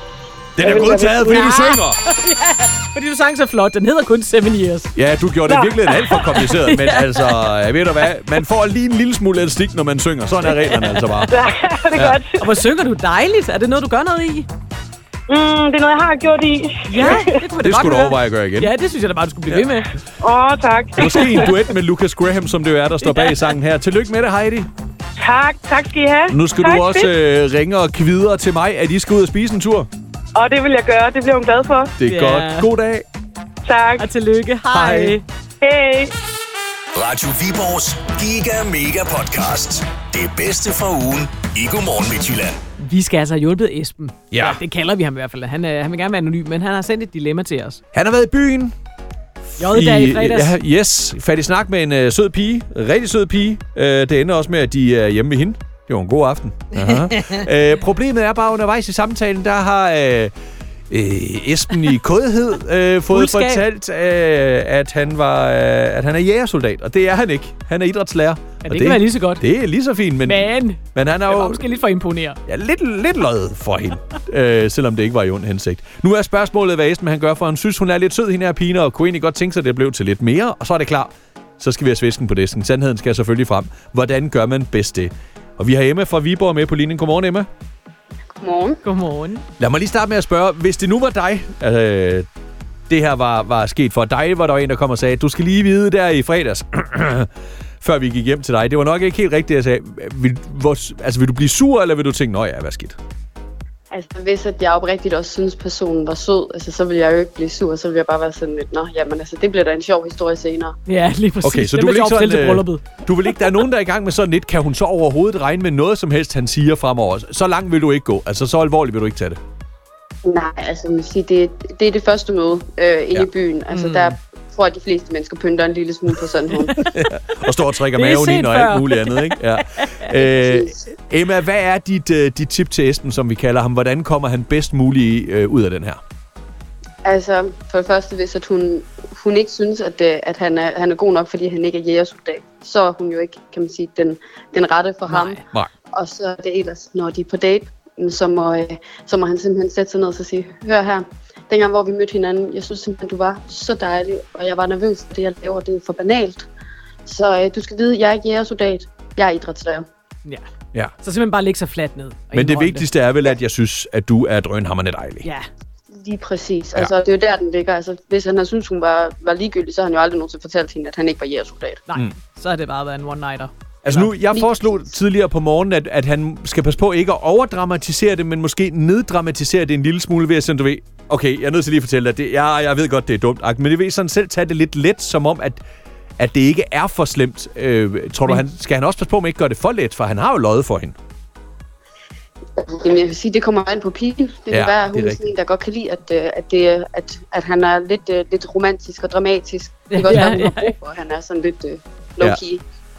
Den er godtaget, fordi du synger. Fordi du sang så flot. Den hedder kun Seven Years. Ja, du gjorde det virkelig alt for kompliceret, men altså, jeg ved du hvad, man får lige en lille smule elastik, når man synger. Sådan er reglerne altså bare. Ja, det er godt. Og hvor synger du dejligt. Er det noget, du gør noget i? Mm, det er noget, jeg har gjort i. Ja, det kunne man da Det godt skulle du høre. overveje at gøre igen. Ja, det synes jeg da bare, du skulle blive ja. ved med. Åh, oh, tak. Måske en duet med Lucas Graham, som det jo er, der står bag sangen her. Tillykke med det, Heidi. Tak, tak skal I have. Nu skal tak, du også fedt. øh, ringe og kvidere til mig, at I skal ud og spise en tur. Og det vil jeg gøre, det bliver hun glad for. Det er Ja. godt. God dag. Tak. Og tillykke. Hej. Hej. Hej. Hej. Radio Viborgs Giga Mega Podcast. Det bedste fra ugen i Godmorgen Midtjylland. Vi skal altså have hjulpet Esben. Ja. Det kalder vi ham i hvert fald. Han, øh, han vil gerne være anonym, men han har sendt et dilemma til os. Han har været i byen. J-dag i fredags. Ja, yes, fat i snak med en øh, sød pige. Rigtig sød pige. Øh, det ender også med, at de er hjemme ved hende. Det var en god aften. Aha. øh, problemet er bare, undervejs i samtalen, der har... Øh, Øh, Esben i kodhed øh, fået Fuldskab. fortalt, øh, at, han var, øh, at han er jægersoldat, og det er han ikke. Han er idrætslærer. Og det kan være lige så godt. Det er lige så fint, men, Men, men han er jeg var jo måske lidt for imponeret. ja, lidt, lidt løjet for hende, øh, selvom det ikke var i ond hensigt. Nu er spørgsmålet, hvad Esben han gør, for han synes, hun er lidt sød, hende her pigen, og kunne egentlig godt tænke sig, at det blev til lidt mere, og så er det klar. Så skal vi have svisken på disken. Sandheden skal selvfølgelig frem. Hvordan gør man bedst det? Og vi har Emma fra Viborg med på linjen. Godmorgen, Emma. Godmorgen. Godmorgen. Lad mig lige starte med at spørge, hvis det nu var dig, øh, det her var, var sket for dig, hvor der var en, der kom og sagde, du skal lige vide der i fredags, før vi gik hjem til dig. Det var nok ikke helt rigtigt, jeg sagde. Vil, hvor, altså, vil du blive sur, eller vil du tænke, nå ja, hvad skidt? Altså, hvis at jeg oprigtigt også synes, personen var sød, altså, så ville jeg jo ikke blive sur, så ville jeg bare være sådan lidt, nå, jamen altså, det bliver da en sjov historie senere. Ja, lige præcis. Okay, så Den du vil vil, jeg ikke opstille sådan, til brylluppet. øh, du vil ikke... Der er nogen, der er i gang med sådan lidt. Kan hun så overhovedet regne med noget som helst, han siger fremover? Så langt vil du ikke gå. Altså, så alvorligt vil du ikke tage det. Nej, altså, man kan sige, det, det er det første møde øh, inde Ja. ja. i byen. Altså, mm. der tror jeg, de fleste mennesker pynter en lille smule på sådan hun. Og står og trækker Det er maven set ind og før. alt muligt andet, ikke? Ja. Øh, Emma, hvad er dit, øh, dit tip til Esben, som vi kalder ham? Hvordan kommer han bedst muligt øh, ud af den her? altså, for det første, hvis at hun, hun ikke synes, at, øh, at han, er, han er god nok, fordi han ikke er jægersoldat, så er hun jo ikke, kan man sige, den, den rette for ham. Nej. Og så er det ellers, når de er på date, mm, så må, øh, så må han simpelthen sætte sig ned og så sige, hør her, dengang hvor vi mødte hinanden, jeg synes simpelthen, du var så dejlig, og jeg var nervøs for det, jeg laver, det er for banalt. Så øh, du skal vide, jeg er ikke jægersoldat, jeg er idrætslærer. Ja. Ja. Så simpelthen bare lægge sig fladt ned. og Men det indrømme vigtigste er vel, at jeg synes, at du er drønhammerne dejlig. Ja, Lige præcis. Ja. Altså, det er jo der, den ligger. Altså, hvis han havde syntes, hun var, var ligegyldig, så har han jo aldrig nogensinde fortalt hende, at han ikke var jægersoldat. nej. Mm. Så har det bare været en one-nighter. Altså nu, jeg foreslog tidligere på morgen, at, at han skal passe på ikke at overdramatisere det, men måske neddramatisere det en lille smule ved at sige, du ved, okay, jeg er nødt til lige at fortælle dig, at det, ja, jeg ved godt, det er dumt, ak, men det ved sådan selv tage det lidt let, som om, at, at det ikke er for slemt. Øh, tror du, han, skal han også passe på, at man ikke gør det for let, for han har jo løjet for hende. Jamen, jeg vil sige, det kommer an på pigen. Det kan Ja, ja, være, at det er hun er sådan en, der godt kan lide, at, øh, at, det, er- at, at han er lidt, øh, lidt romantisk og dramatisk. Det kan også Ja, være, hun har ja. brug for, at han er sådan lidt øh, low-key. Ja.